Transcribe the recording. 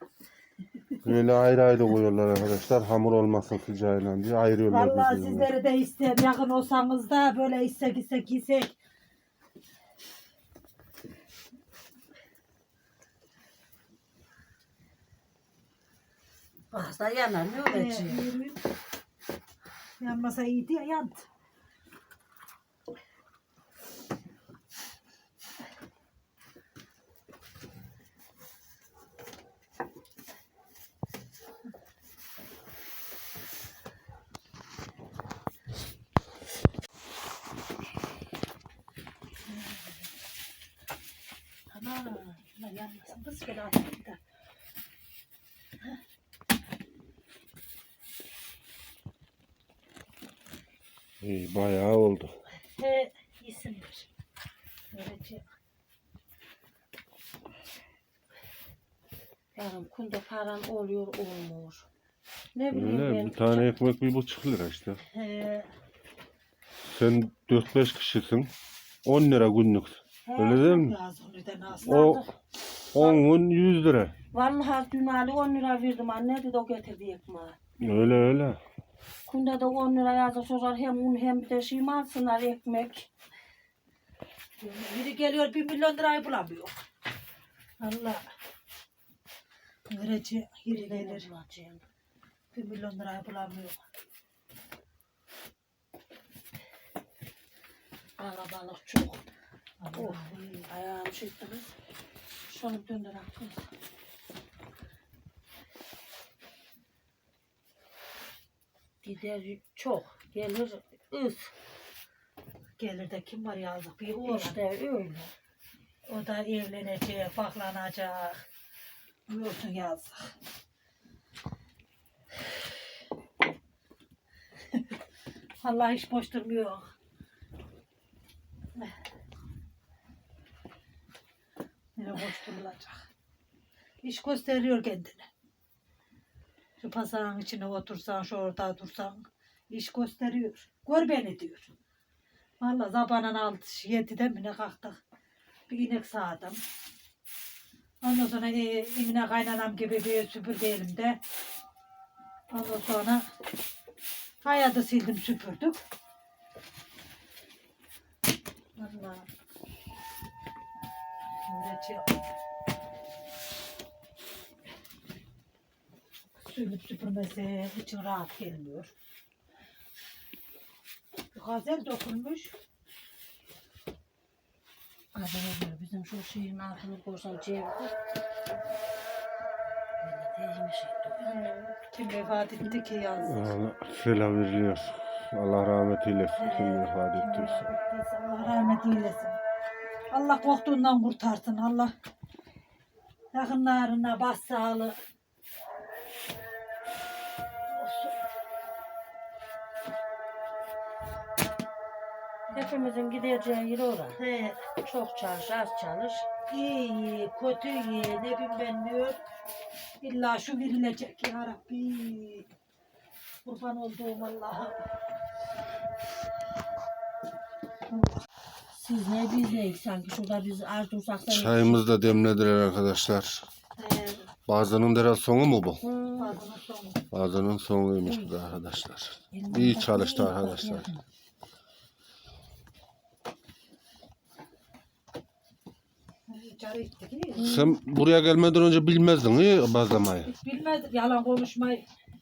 Böyle ayrı ayrı koyuyorlar arkadaşlar. Hamur olmasın sıcağıyla diye ayırıyorlar. Vallahi birbirine. sizleri de istem yakın olsanız da böyle istek istek istek. Bazda yanar ne olacak? Ee, Yanmasa iyiydi ya yandı. Ana, lan yanmasın kız şöyle atayım da. İyi bayağı oldu. He, iyisindir. Böylece Yarım kunde paran oluyor olmuyor. Ne bileyim Öyle ben. bir tane ekmek bir buçuk lira işte. he, Sen 4-5 kişisin. 10 lira günlük. Öyle değil mi? O 10 gün 100 lira. Vallahi dün Ali 10 lira verdim anne dedi o getirdi ekmeği. Öyle öyle. Kunde de 10 lira yazdı sorar hem un hem de şey mi alsınlar ekmek. Biri geliyor bir milyon lirayı bulamıyor. Allah. Verece yeri gelir. Bulacağım. Bir milyon lirayı bulamıyor. Kalabalık çok. Allah. Oh, ayağım şiştiniz. Şunu döndür kız. Gider çok. Gelir ıs. Gelir de kim var yazık bir oğlan. İşte öyle. O da evlenecek, baklanacak. Buyursun yazık. Allah hiç boş durmuyor. Ne boş durulacak. İş gösteriyor kendini. Şu pazarın içine otursan, şu orada dursan iş gösteriyor. Gör beni diyor. Vallahi zabanın altı, yedide mi ne kalktık. Bir inek sağdım. Ondan sonra e, Emine kaynanam gibi bir süpürge elimde. Ondan sonra hayadı sildim süpürdük. Vallahi. Öğretiyor. Sürüp süpürmesi için rahat gelmiyor. Gazel dokunmuş. Arkadaşlar bizim şu şeyin altını. Böyle değişmiş etti. Kim vefat etti ki yazdı. Yani selam veriliyor. Allah rahmet eylesin. Kim vefat ettiyse. Allah rahmet eylesin. Allah korktuğundan kurtarsın. Allah yakınlarına bas sağlığı. Hepimizin gideceği yer orası. He, Çok çalış, az çalış. İyi, kötü iyi, ne bileyim ben diyor. İlla şu verilecek ya Rabbi. Kurban olduğum Allah'ım. Siz ne biz ne sanki şurada biz az dursak da. Çayımızı da demlediler arkadaşlar. Ee, Bazının biraz sonu mu bu? Hmm. bazının sonu. Bazının sonuymuş bu da arkadaşlar. İyi çalıştı arkadaşlar. İçeri gittik. iyi. Sen buraya gelmeden önce bilmezdin iyi bazlamayı. Hiç bilmezdim yalan konuşmayı.